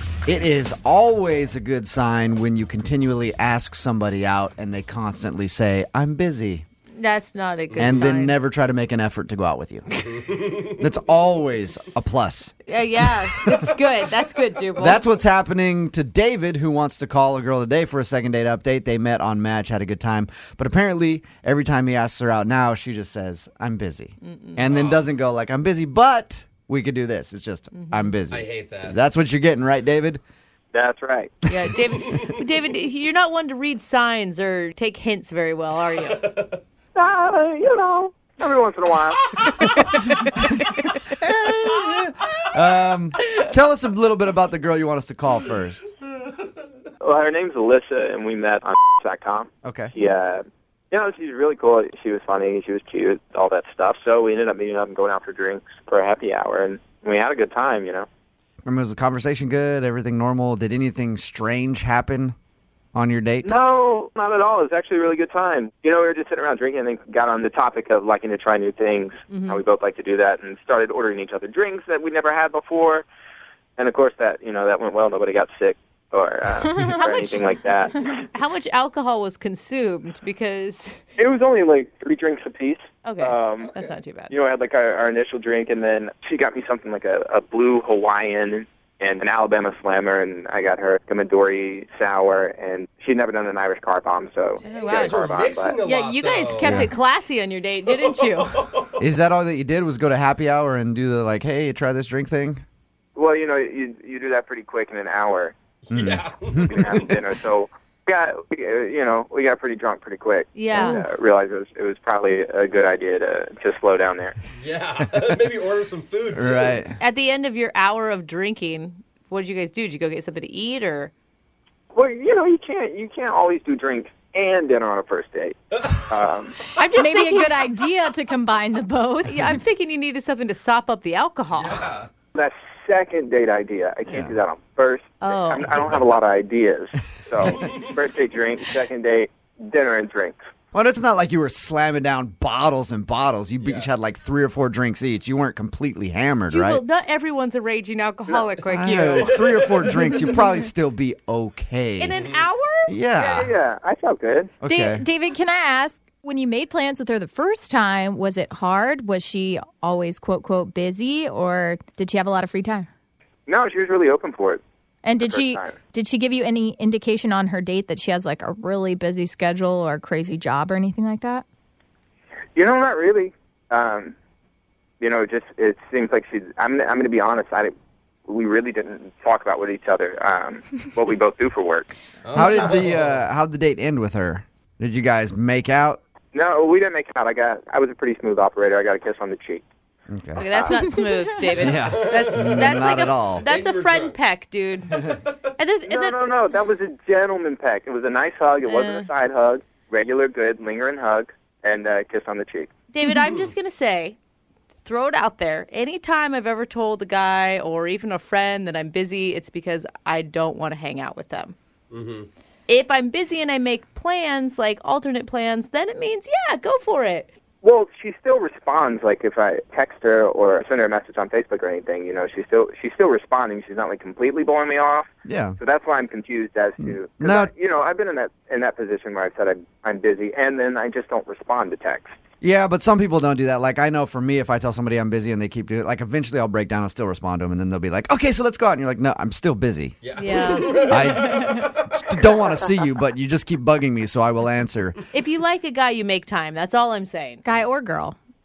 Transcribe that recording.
It is always a good sign when you continually ask somebody out and they constantly say, I'm busy, That's not a good and then sign. never try to make an effort to go out with you. That's always a plus. Uh, yeah, it's good. That's good, Jubal. That's what's happening to David, who wants to call a girl today for a second date update. They met on Match, had a good time, but apparently every time he asks her out now, she just says, I'm busy. And then doesn't go like, I'm busy, but we could do this. It's just, I'm busy. I hate that. That's what you're getting, right, David? That's right. yeah, David. David, you're not one to read signs or take hints very well, are you? Uh, you know, every once in a while. Tell us a little bit about the girl you want us to call first. well, her name's Alyssa, and we met on dot com. Okay. She, uh, you know, she's really cool. She was funny. She was cute. All that stuff. So we ended up meeting up and going out for drinks for a happy hour, and we had a good time. You know. I mean, was the conversation good? Everything normal? Did anything strange happen on your date? No, not at all. It was actually a really good time. You know, we were just sitting around drinking and then got on the topic of liking to try new things. How we both like to do that and started ordering each other drinks that we never had before. And of course that, you know, that went well. Nobody got sick or, uh, or anything like that. How much alcohol was consumed? Because It was only like three drinks apiece. okay, Uh, Um, that's not too bad. You know, I had like our, our initial drink, and then she got me something like a, a blue Hawaiian and an Alabama Slammer, and I got her a Midori Sour, and she'd never done an Irish car bomb, so she wow. got a You guys car bomb, but- yeah, you guys kept it classy on your date, didn't you? Is that all that you did was go to happy hour and do the like, hey, try this drink thing? Well, you know, you you do that pretty quick in an hour. Yeah. we have dinner, so we got we, uh, you know we got pretty drunk pretty quick. Yeah. And, uh, realized it was it was probably a good idea to to slow down there. Yeah, maybe order some food too. Right. At the end of your hour of drinking, what did you guys do? Did you go get something to eat, or Well, you know, you can't you can't always do drink and dinner on a first date. Um, I'm just Maybe a thinking. good idea to combine the both. yeah, I'm thinking you needed something to sop up the alcohol. that second date idea, I can't do that on first. Oh. I'm, I don't have a lot of ideas, so first date drink, second date dinner and drinks. Well, it's not like you were slamming down bottles and bottles. You each had like three or four drinks each. You weren't completely hammered, Jubal, right? not everyone's a raging alcoholic like I you. don't know, three or four drinks, you'd probably still be okay. In an hour? yeah. Yeah, I felt good. Da- Okay. David, can I ask, when you made plans with her the first time, was it hard? Was she always quote quote busy, or did she have a lot of free time? No, she was really open for it. And did she time. did she give you any indication on her date that she has like a really busy schedule or a crazy job or anything like that? You know, not really. Um, you know, just it seems like she's. I'm. I'm going to be honest. I didn't- we really didn't talk about with each other um, what we both do for work. How did the uh, how would the date end with her? Did you guys make out? No, we didn't make out. I got. I was a pretty smooth operator. I got a kiss on the cheek. Okay, that's not smooth, David. Yeah. That's that's Not like at a all. that's Maybe a we're friend drunk. peck, dude. And then, and No, then no, no. That was a gentleman peck. It was a nice hug. It wasn't a side hug. Regular, good, lingering hug, and uh, kiss on the cheek. David, I'm just gonna say, throw it out there. Anytime I've ever told a guy or even a friend that I'm busy, it's because I don't want to hang out with them. If I'm busy and I make plans, like alternate plans, then it means yeah, go for it. Well, she still responds. Like if I text her or send her a message on Facebook or anything, you know, she's still she's still responding. She's not like completely blowing me off. Yeah. So that's why I'm confused as to 'cause No. I- you know I've been in that in that position where I've said I'm I'm busy and then I just don't respond to text. Yeah, but some people don't do that. Like I know for me, if I tell somebody I'm busy and they keep doing it, like eventually I'll break down. I'll still respond to them, and then they'll be like, "Okay, so let's go out." And you're like, "No, I'm still busy. Yeah. I st- don't want to see you, but you just keep bugging me, so I will answer." if you like a guy, you make time. That's all I'm saying. Guy or girl?